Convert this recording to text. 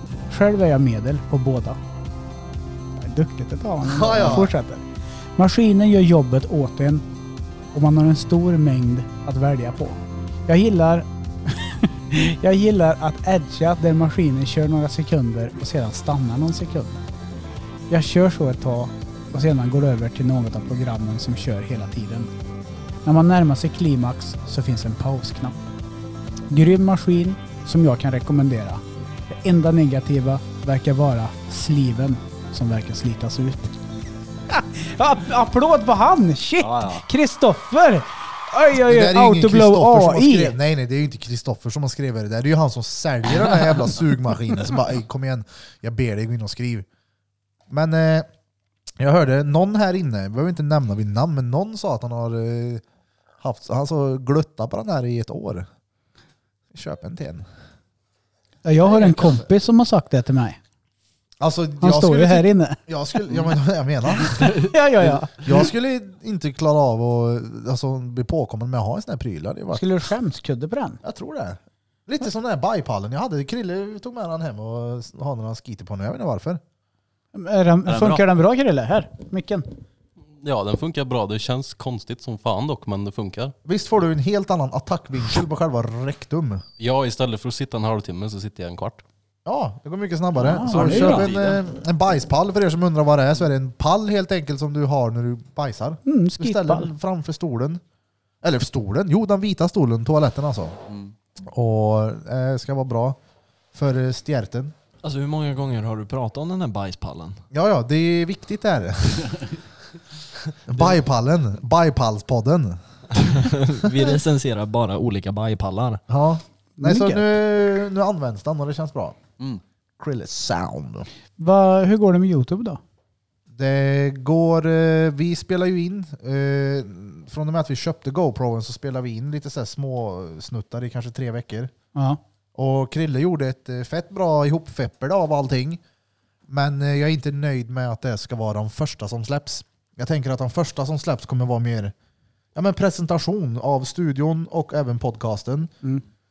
Själv är jag medel på båda. Det är duktigt ett tag. men Ja, ja. jag Fortsätter. Maskinen gör jobbet åt en och man har en stor mängd att välja på. Jag gillar jag gillar att edga där maskinen kör några sekunder och sedan stannar någon sekund. Jag kör så ett tag och sedan går det över till något av programmen som kör hela tiden. När man närmar sig klimax så finns en pausknapp. Grym maskin som jag kan rekommendera. Det enda negativa verkar vara sliven som verkar slitas ut. Ja, applåd på han! Shit! Kristoffer! Oj, Det oj, där är oj! ju ingen Kristoffer som Autoblow har AI! skrivit. Nej, nej, det är ju inte Kristoffer som har skrivit det. där. Det är ju han som säljer den här jävla sugmaskinen. Som bara, "Ey, kom igen, jag ber dig gå in och skriv. Men eh, jag hörde någon här inne, jag behöver inte nämna vid namn, men någon sa att han har eh, haft, han så glutta på den här i ett år. Köp en till en. Ja, Jag har en kompis som har sagt det till mig. Alltså, Han jag står ju skulle, här inne. Jag skulle, ja, men, jag menar. ja, ja, ja. Jag skulle inte klara av att alltså, bli påkommen med att ha en sån här pryl. Det hade ju varit- Skulle du skämskudde på den? Jag tror det. Lite som den här bajpallen jag hade. Krille tog med den hem och s- har några skiter på den. Jag vet inte varför. Är den, den funkar bra? den bra Krille? Här, micken. Ja, den funkar bra. Det känns konstigt som fan dock, men det funkar. Visst får du en helt annan attackvinkel på själva rektum? Ja, istället för att sitta en halvtimme så sitter jag en kvart. Ja, det går mycket snabbare. Ah, så det är köp bra. en, eh, en bajspall för er som undrar vad det är. Så är det en pall helt enkelt som du har när du bajsar. Mm, Du ställer skitball. den framför stolen. Eller stolen? Jo, den vita stolen. Toaletten alltså. Mm. Och eh, ska vara bra för eh, stjärten. Alltså hur många gånger har du pratat om den här bajspallen? Ja, ja, det är viktigt det här. Bajpallen, bajpallspodden. Vi recenserar bara olika bajpallar. Ja. Nej, så Mycket. nu, nu används den och det känns bra. Mm. Acrylic Sound. Va, hur går det med Youtube då? Det går, eh, vi spelar ju in, eh, från och med att vi köpte GoProen så spelar vi in lite så här små snuttar i kanske tre veckor. Ja. Och Krille gjorde ett eh, fett bra ihopfepper då av allting. Men eh, jag är inte nöjd med att det ska vara de första som släpps. Jag tänker att de första som släpps kommer vara mer ja, men presentation av studion och även podcasten. Mm.